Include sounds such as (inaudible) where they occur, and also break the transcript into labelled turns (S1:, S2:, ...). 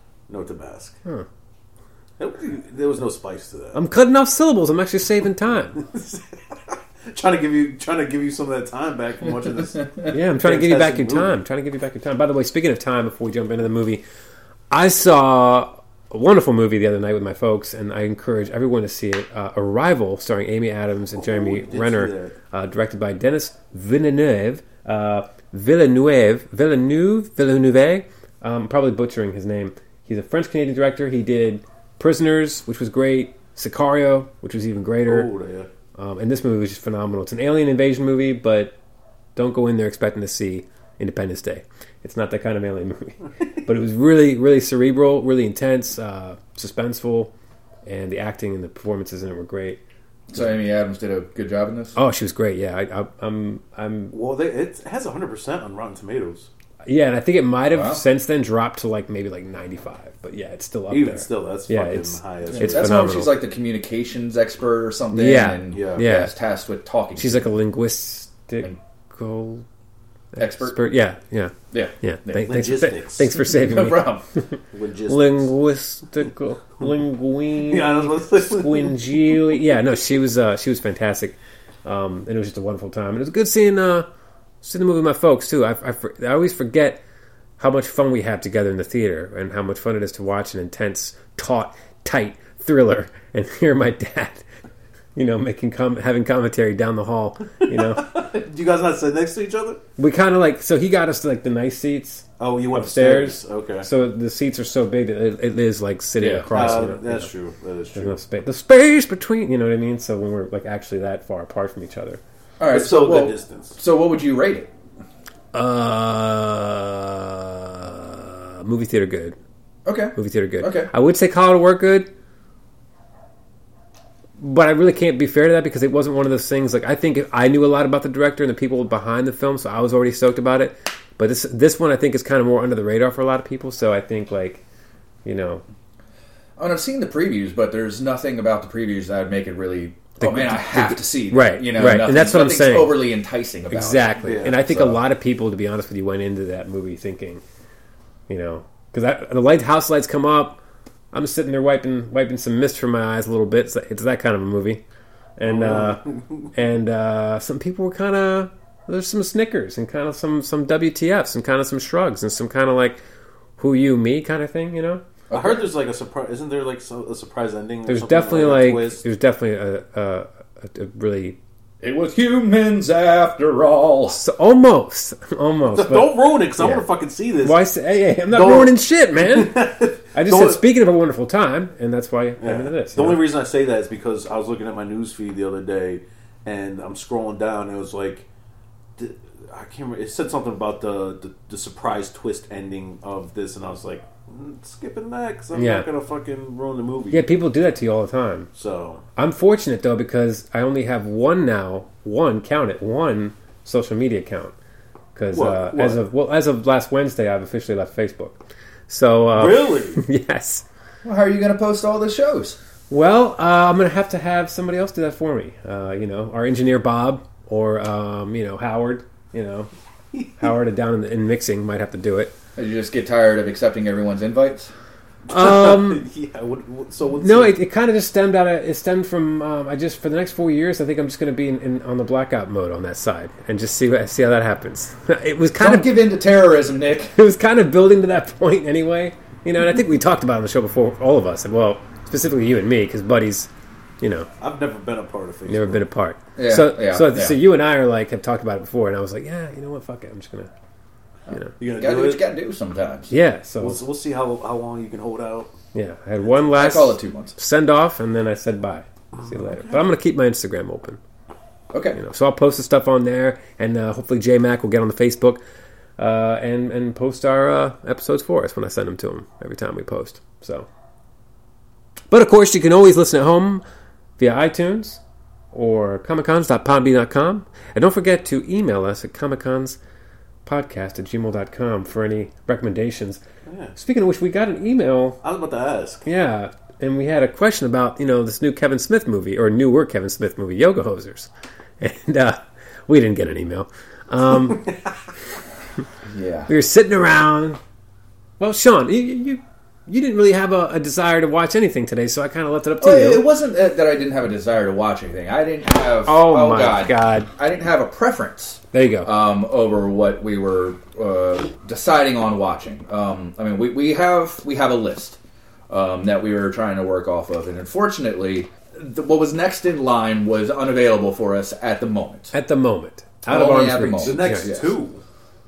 S1: No Tabasco.
S2: Huh.
S1: It- there was no spice to that. (laughs)
S2: I'm cutting off syllables. I'm actually saving time.
S1: trying to give you trying to give you some of that time back from watching
S2: (laughs)
S1: this. Oh,
S2: Yeah, I'm trying to give you back your
S1: Fantastic movie.
S2: time. Trying to give you back your time. By the way, speaking of time, before we jump into the movie, I saw a wonderful movie the other night with my folks, and I encourage everyone to see it. Uh, Arrival, starring Amy Adams and
S1: we
S2: Jeremy
S1: Oh, did see
S2: Renner,
S1: that.
S2: uh, directed by Dennis Villeneuve. Uh, Villeneuve, Villeneuve, Villeneuve. Um, probably butchering his name. He's a French Canadian director. He did Prisoners, which was great. Sicario, which was even greater.
S1: Oh, yeah.
S2: Um, and this movie was just phenomenal. It's an alien invasion movie, but don't go in there expecting to see Independence Day. It's not that kind of alien (laughs) movie. but it was really, really cerebral, really intense, uh, suspenseful, and the acting and the performances in it were great.
S3: So Amy Adams did a good job in this.
S2: Oh, she was great. Yeah, I, I, I'm, I'm,
S1: Well, they, it has 100% on Rotten Tomatoes.
S2: yeah, and I think it might have
S3: Wow.
S2: since then dropped to like maybe like 95. But yeah, it's still up
S1: Even
S2: there.
S1: still, that's
S2: Yeah,
S1: fucking
S2: it's-
S1: high as
S2: it's
S1: shit.
S3: That's
S2: phenomenal.
S3: how she's like the communications expert or something.
S2: Yeah.
S3: and
S1: Yeah.
S2: Yeah.
S3: is tasked with talking.
S2: She's like a linguistical
S3: expert.
S2: expert. Yeah, yeah,
S3: Yeah,
S2: yeah. Thank- thanks,
S1: Logistics.
S2: thanks for
S1: (laughs)
S2: saving
S3: (laughs) No
S2: me.
S3: problem.
S1: Logistics.
S2: Linguistical, linguine.
S1: (laughs) Yeah, I was about to say-
S2: Squingili. Yeah, no, she was uh, she was fantastic, um, and it was just a wonderful time. And it was good seeing uh, seeing the movie with my folks too. I, I, for- I always forget how much fun we have together in the theater, and how much fun it is to watch an intense, taut, tight thriller, (laughs) and hear my dad, you know, making com- having commentary down the hall. You know,
S1: Do (laughs) you guys not sit next to each other?
S2: we kind of like so he got us to like the nice seats.
S1: Oh, you went
S2: Upstairs.
S1: upstairs? Okay.
S2: So the seats are so big that it, it is like sitting
S3: Yeah.
S2: across.
S1: Uh,
S2: you know,
S1: that's true. That is
S2: you know,
S1: true.
S2: spa- the space between, you know what I mean? So when we're like actually that far apart from each other.
S3: All right.
S1: It's so
S3: So,
S1: good
S3: well,
S1: distance.
S3: so what would you rate it?
S2: Uh, movie theater good.
S3: Okay.
S2: Movie theater good.
S3: Okay.
S2: I would say Colorado Work good. But I really can't be fair to that because it wasn't one of those things. Like I think if I knew a lot about the director and the people behind the film, so I was already stoked about it. But this this one I think is kind of more under the radar for a lot of people. So I think like, you know,
S3: I mean, I've seen the previews, but there's nothing about the previews that would make it really. oh man, I have to see. that,"
S2: right,
S3: You know.
S2: right, and
S3: nothing-
S2: that's what I'm
S3: nothing's
S2: saying.
S3: Overly enticing about. it.
S2: Exactly.
S1: Yeah,
S2: and I think
S3: so-
S2: a lot of people, to be honest with you, went into that movie thinking, you know, because the light house lights come up. I'm sitting there wiping wiping some mist from my eyes a little bit. It's, it's that kind of a movie, and
S1: Oh,
S2: uh, and uh, some people were kind of there's some snickers and kind of some some WTFs and kind of some shrugs and some kind of like who you me kind of thing, you know.
S1: I heard there's like a surprise. Isn't there like so, a surprise ending? or
S2: There's
S1: something,
S2: definitely
S1: a
S2: like, (laughs)
S1: twist?
S2: there's definitely a, a, a, a really
S3: It was humans after all.
S2: so almost (laughs) almost. but-
S1: (laughs) Don't ruin it because I
S2: Yeah.
S1: want to fucking see (laughs) this.
S2: Why say, hey, hey, I'm not
S1: Don't-
S2: ruining shit,
S1: (laughs)
S2: man. I just said,
S1: Don't-
S2: speaking of a wonderful time, and that's why I ended this.
S1: The
S2: you
S1: only
S2: know?
S1: reason I say that is because I was looking at my news feed the other day, and I'm scrolling down. And it was like, th- I can't. Remember, it said something about the, the the surprise twist ending of this, and I was like, "Mm, skipping that because I'm
S2: Yeah.
S1: not gonna fucking ruin the movie.
S2: yeah, people do that to you all the time.
S1: So
S2: I'm fortunate, though, because I only have one now, one, count it, one social media account. Because
S1: What?
S2: uh,
S1: What?
S2: as of well, as of last Wednesday, I've officially left Facebook. So uh,
S1: really,
S2: yes.
S3: Well, how are you going to post all the shows?
S2: Well, uh, I'm gonna have to have somebody else do that for me. Uh, you know, our engineer Bob
S1: (laughs)
S2: or um, you know Howard. You know, Howard down in, in mixing might have to do it.
S3: Did you just get tired of accepting everyone's invites?
S2: (laughs) Um,
S1: (laughs) yeah. What, what, so what's
S2: no, it, it kind of just stemmed out. Of, it stemmed from um, I just for the next four years, I think I'm just going to be in, in, on the blackout mode on that side and just see what, see how that happens. (laughs) it was kind
S3: Don't
S2: of
S3: give in to terrorism, Nick.
S2: it was kind of building to that (laughs) point anyway. You know, and I think we talked about it on the show before, all of us. Well, specifically you and me, because buddies, you know,
S1: I've never been a part of Facebook.
S2: never been apart.
S3: Yeah,
S2: so,
S3: yeah,
S2: so,
S3: yeah.
S2: so you and I are like have talked about it before, and I was like, yeah, you know what, fuck it, I'm just gonna, you know,
S1: You
S3: You
S1: gonna
S3: gotta do
S1: do
S3: what you
S1: it?
S3: gotta do sometimes.
S2: yeah. So
S1: We'll, we'll see how, how long you can hold out.
S2: yeah, I had one
S3: I
S2: last
S3: call it two months.
S2: send off, and then I said bye. See you later. But I'm gonna keep my Instagram open.
S3: Okay.
S2: You know, so I'll post the stuff on there, and uh, hopefully J Mac will get on the Facebook uh, and and post our uh, episodes for us when I send them to him every time we post. So, but of course, you can always listen at home via iTunes or comiccons.podbean.com, and don't forget to email us at comiccons podcast at gmail.com for any recommendations
S1: Yeah.
S2: speaking of which we got an email
S1: I was about to ask.
S2: yeah, and we had a question about you know this new Kevin Smith movie or newer Kevin Smith movie, Yoga Hosers, (laughs) and uh, we didn't get an email. Um,
S3: Yeah.
S2: we were sitting around. Well, Sean, you you, you didn't really have a, a desire to watch anything today, so I kind of left it up to
S3: Well,
S2: you.
S3: it, it wasn't that, that I didn't have a desire to watch anything. I didn't have.
S2: oh, my god.
S3: I didn't have a preference
S2: There you go.
S3: um, over what we were uh, deciding on watching. Um, I mean, we, we have we have a list um, that we were trying to work off of, and unfortunately, the, what was next in line was unavailable for us at the moment.
S2: at the moment, out of
S3: Only
S2: arm's
S3: at the
S2: reach.
S3: moment.
S1: The next
S2: Yeah,
S3: yeah.
S1: two.